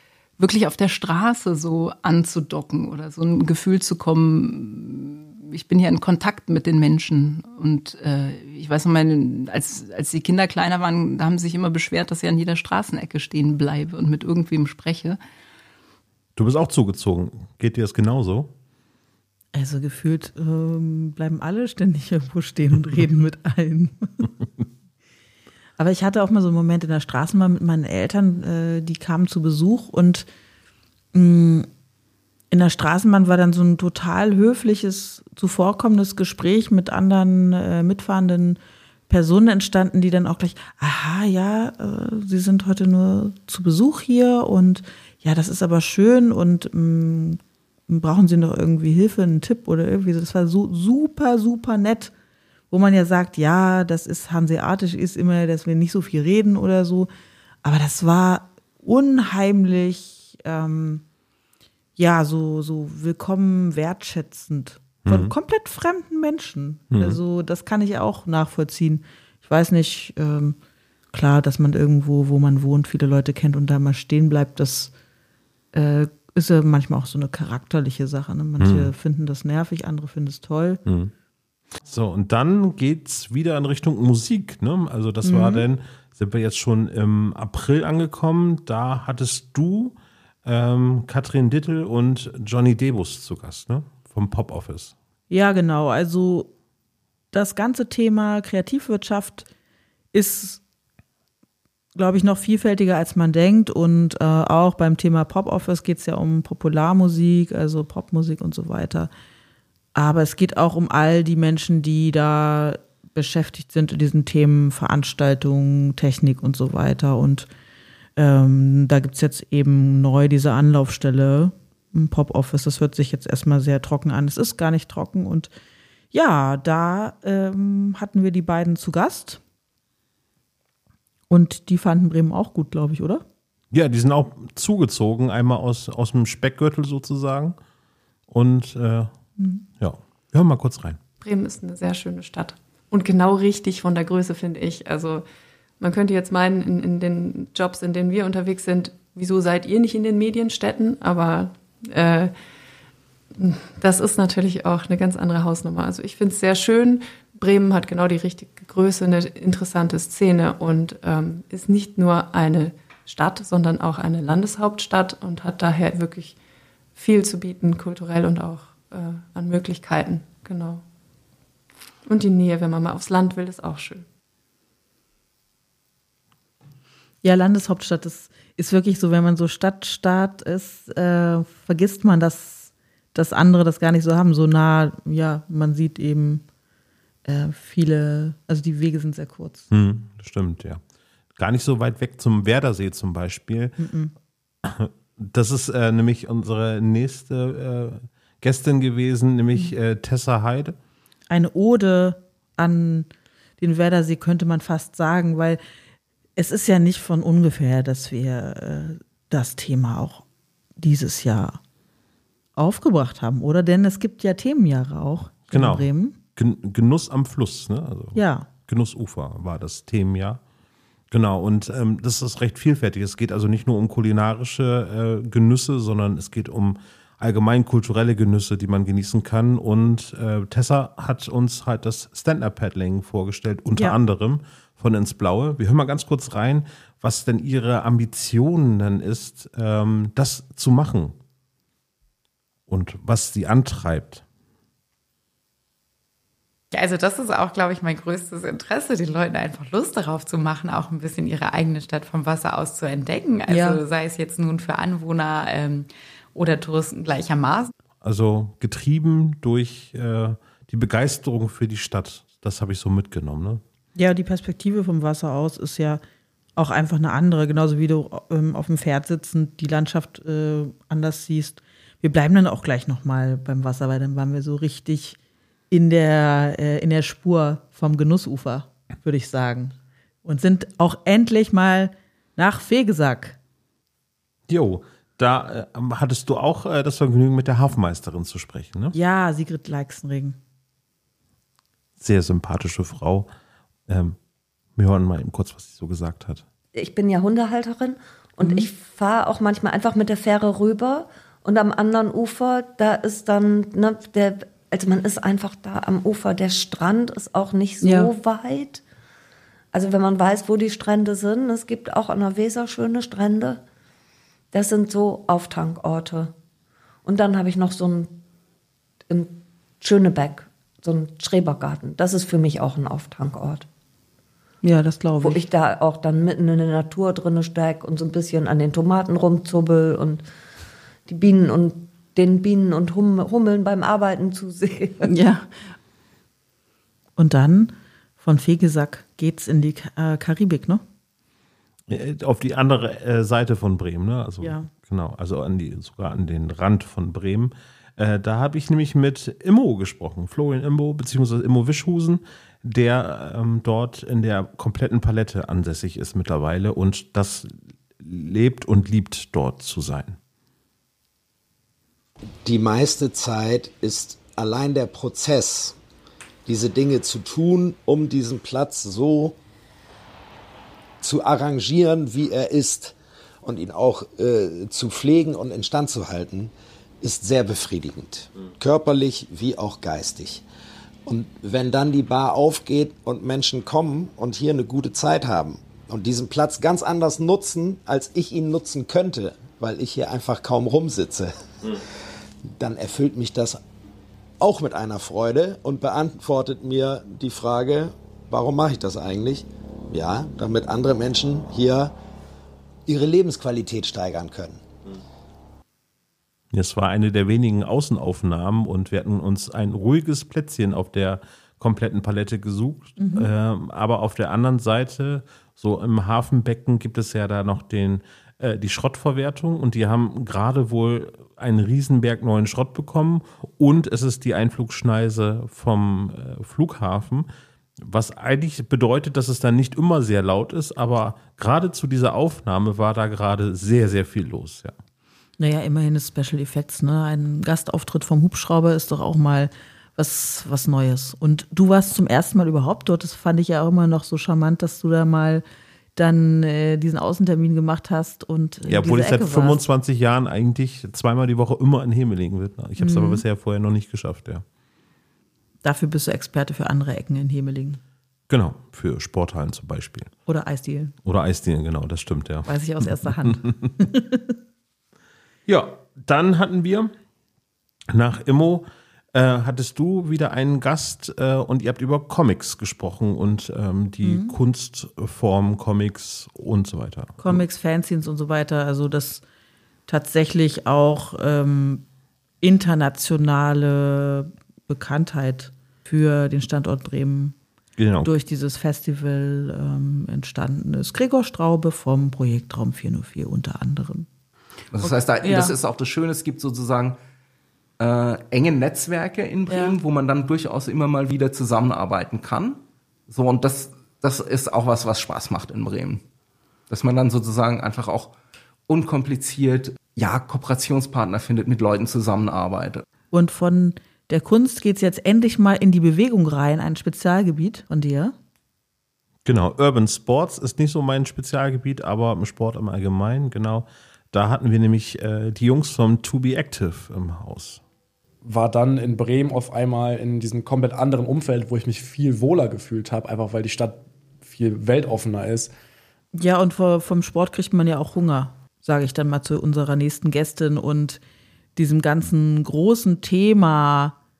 wirklich auf der Straße so anzudocken oder so ein Gefühl zu kommen, ich bin hier in Kontakt mit den Menschen. Und äh, ich weiß noch mal, als, als die Kinder kleiner waren, da haben sie sich immer beschwert, dass ich an jeder Straßenecke stehen bleibe und mit irgendwem spreche. Du bist auch zugezogen. Geht dir das genauso? Also gefühlt ähm, bleiben alle ständig irgendwo stehen und reden mit allen. Aber ich hatte auch mal so einen Moment in der Straßenbahn mit meinen Eltern, äh, die kamen zu Besuch und mh, mm, in der Straßenbahn war dann so ein total höfliches, zuvorkommendes Gespräch mit anderen äh, mitfahrenden Personen entstanden, die dann auch gleich, aha, ja, äh, Sie sind heute nur zu Besuch hier und ja, das ist aber schön und mh, mm, brauchen Sie noch irgendwie Hilfe, einen Tipp oder irgendwie so. Das war so super, super nett, wo man ja sagt, ja, das ist hanseatisch, ist immer, dass wir nicht so viel reden oder so. Aber das war unheimlich, ähm, ja, so, so willkommen wertschätzend von mhm. komplett fremden Menschen. Mhm. Also das kann ich auch nachvollziehen. Ich weiß nicht, ähm, klar, dass man irgendwo, wo man wohnt, viele Leute kennt und da mal stehen bleibt, das äh, ist ja manchmal auch so eine charakterliche Sache. Ne? Manche mhm. finden das nervig, andere finden es toll. Mhm. So, und dann geht's wieder in Richtung Musik. Ne? Also das war mhm. denn, sind wir jetzt schon im April angekommen. Da hattest du ähm, Katrin Dittel und Johnny Debus zu Gast, ne? Vom Pop Office. Ja, genau. Also das ganze Thema Kreativwirtschaft ist, glaube ich, noch vielfältiger, als man denkt. Und äh, auch beim Thema Pop Office geht es ja um Popularmusik, also Popmusik und so weiter. Aber es geht auch um all die Menschen, die da beschäftigt sind in diesen Themen Veranstaltungen, Technik und so weiter. Und ähm, da gibt es jetzt eben neu diese Anlaufstelle im Pop Office. Das hört sich jetzt erstmal sehr trocken an. Es ist gar nicht trocken. Und ja, da ähm, hatten wir die beiden zu Gast. Und die fanden Bremen auch gut, glaube ich, oder? Ja, die sind auch zugezogen, einmal aus, aus dem Speckgürtel sozusagen. Und äh, mhm. ja, wir hören mal kurz rein. Bremen ist eine sehr schöne Stadt. Und genau richtig von der Größe, finde ich. Also man könnte jetzt meinen, in, in, den Jobs, in denen wir unterwegs sind, wieso seid ihr nicht in den Medienstädten? Aber äh, das ist natürlich auch eine ganz andere Hausnummer. Also ich finde es sehr schön. Bremen hat genau die richtige Größe, eine interessante Szene und ähm, ist nicht nur eine Stadt, sondern auch eine Landeshauptstadt und hat daher wirklich viel zu bieten, kulturell und auch äh, an Möglichkeiten. Genau. Und die Nähe, wenn man mal aufs Land will, ist auch schön. Ja, Landeshauptstadt ist, ist wirklich so, wenn man so Stadtstaat ist, äh, vergisst man, dass, dass andere das gar nicht so haben. So nah, ja, man sieht eben äh, viele, also die Wege sind sehr kurz. Hm, stimmt, ja. Gar nicht so weit weg zum Werdersee zum Beispiel. Mhm. Das ist äh, nämlich unsere nächste äh, Gästin gewesen, nämlich mhm. Tessa Heide. Eine Ode an den Werdersee könnte man fast sagen, weil es ist ja nicht von ungefähr, dass wir äh, das Thema auch dieses Jahr aufgebracht haben, oder? Denn es gibt ja Themenjahre auch genau. in Bremen. Genuss am Fluss, ne? Also ja. Genussufer war das Themenjahr. Genau, und ähm, das ist recht vielfältig. Es geht also nicht nur um kulinarische äh, Genüsse, sondern es geht um allgemein kulturelle Genüsse, die man genießen kann. Und äh, Tessa hat uns halt das Stand-Up-Paddling vorgestellt, unter ja. anderem von ins Blaue. Wir hören mal ganz kurz rein, was denn ihre Ambitionen dann ist, ähm, das zu machen und was sie antreibt. Ja, also das ist auch, glaube ich, mein größtes Interesse, den Leuten einfach Lust darauf zu machen, auch ein bisschen ihre eigene Stadt vom Wasser aus zu entdecken. Also ja. sei es jetzt nun für Anwohner ähm, Oder Touristen gleichermaßen. Also getrieben durch äh, die Begeisterung für die Stadt. Das habe ich so mitgenommen. Ne? Ja, die Perspektive vom Wasser aus ist ja auch einfach eine andere. Genauso wie du ähm, auf dem Pferd sitzend die Landschaft äh, anders siehst. Wir bleiben dann auch gleich nochmal beim Wasser, weil dann waren wir so richtig in der, äh, in der Spur vom Genussufer, würde ich sagen. Und sind auch endlich mal nach Fegesack. Jo, da äh, hattest du auch äh, das Vergnügen, mit der Hafenmeisterin zu sprechen, ne? Ja, Sigrid Leixenring. Sehr sympathische Frau. Ähm, wir hören mal eben kurz, was sie so gesagt hat. Ich bin ja Hundehalterin und Mhm. ich fahre auch manchmal einfach mit der Fähre rüber und am anderen Ufer, da ist dann, ne, der, also man ist einfach da am Ufer. Der Strand ist auch nicht so Ja. weit. Also wenn man weiß, wo die Strände sind, es gibt auch an der Weser schöne Strände. Das sind so Auftankorte. Und dann habe ich noch so ein in Schönebeck, so ein Schrebergarten. Das ist für mich auch ein Auftankort. Ja, das Wo glaube ich. ich da auch dann mitten in der Natur drinne steck und so ein bisschen an den Tomaten rumzubbel und die Bienen und den Bienen und hum Hummeln beim Arbeiten zusehen. Ja. Und dann von Fegesack geht's in die äh, Karibik, ne? Äh, Auf die andere äh, Seite von Bremen, ne? Also, Ja. Genau, also an die, sogar an den Rand von Bremen. Äh, da habe ich nämlich mit Immo gesprochen, Florian Immo, beziehungsweise Immo Wischhusen, der ähm, dort in der kompletten Palette ansässig ist mittlerweile und das lebt und liebt, dort zu sein. Die meiste Zeit ist allein der Prozess, diese Dinge zu tun, um diesen Platz so zu arrangieren, wie er ist und ihn auch äh, zu pflegen und instand zu halten, ist sehr befriedigend. Körperlich wie auch geistig. Und wenn dann die Bar aufgeht und Menschen kommen und hier eine gute Zeit haben und diesen Platz ganz anders nutzen, als ich ihn nutzen könnte, weil ich hier einfach kaum rumsitze, dann erfüllt mich das auch mit einer Freude und beantwortet mir die Frage, warum mache ich das eigentlich? Ja, damit andere Menschen hier ihre Lebensqualität steigern können. Es war eine der wenigen Außenaufnahmen und wir hatten uns ein ruhiges Plätzchen auf der kompletten Palette gesucht. Ähm, aber auf der anderen Seite, so im Hafenbecken, gibt es ja da noch den, äh, die Schrottverwertung und die haben gerade wohl einen Riesenberg neuen Schrott bekommen und es ist die Einflugschneise vom äh, Flughafen. Was eigentlich bedeutet, dass es dann nicht immer sehr laut ist, aber gerade zu dieser Aufnahme war da gerade sehr, sehr viel los, ja. Naja, immerhin ist Special Effects, ne? Ein Gastauftritt vom Hubschrauber ist doch auch mal was, was Neues. Und du warst zum ersten Mal überhaupt dort. Das fand ich ja auch immer noch so charmant, dass du da mal dann äh, diesen Außentermin gemacht hast und in Ja, obwohl ich seit Ecke warst. 25 Jahren eigentlich zweimal die Woche immer in Hemelingen bin. Ich habe es Mhm. aber bisher vorher noch nicht geschafft, ja. Dafür bist du Experte für andere Ecken in Hemelingen. Genau, für Sporthallen zum Beispiel. Oder Eisdielen. Oder Eisdielen, genau, das stimmt, ja. Weiß ich aus erster Hand. Ja, dann hatten wir nach Immo äh, hattest du wieder einen Gast äh, und ihr habt über Comics gesprochen und ähm, die Mhm. Kunstform Comics und so weiter. Comics, Fanzines und so weiter. Also das tatsächlich auch ähm, internationale Bekanntheit für den Standort Bremen Genau. durch dieses Festival ähm, entstanden ist. Gregor Straube vom Projekt Raum 404 unter anderem. Das heißt, da, Ja. das ist auch das Schöne, es gibt sozusagen äh, enge Netzwerke in Bremen, Ja. wo man dann durchaus immer mal wieder zusammenarbeiten kann. So, und das, das ist auch was, was Spaß macht in Bremen. Dass man dann sozusagen einfach auch unkompliziert, ja, Kooperationspartner findet, mit Leuten zusammenarbeitet. Und von der Kunst geht es jetzt endlich mal in die Bewegung rein, ein Spezialgebiet von dir. Genau, Urban Sports ist nicht so mein Spezialgebiet, aber im Sport im Allgemeinen, genau. Da hatten wir nämlich äh, die Jungs vom To Be Active im Haus. War dann in Bremen auf einmal in diesem komplett anderen Umfeld, wo ich mich viel wohler gefühlt habe, einfach weil die Stadt viel weltoffener ist. Ja, und vom Sport kriegt man ja auch Hunger, sage ich dann mal zu unserer nächsten Gästin und diesem ganzen großen Thema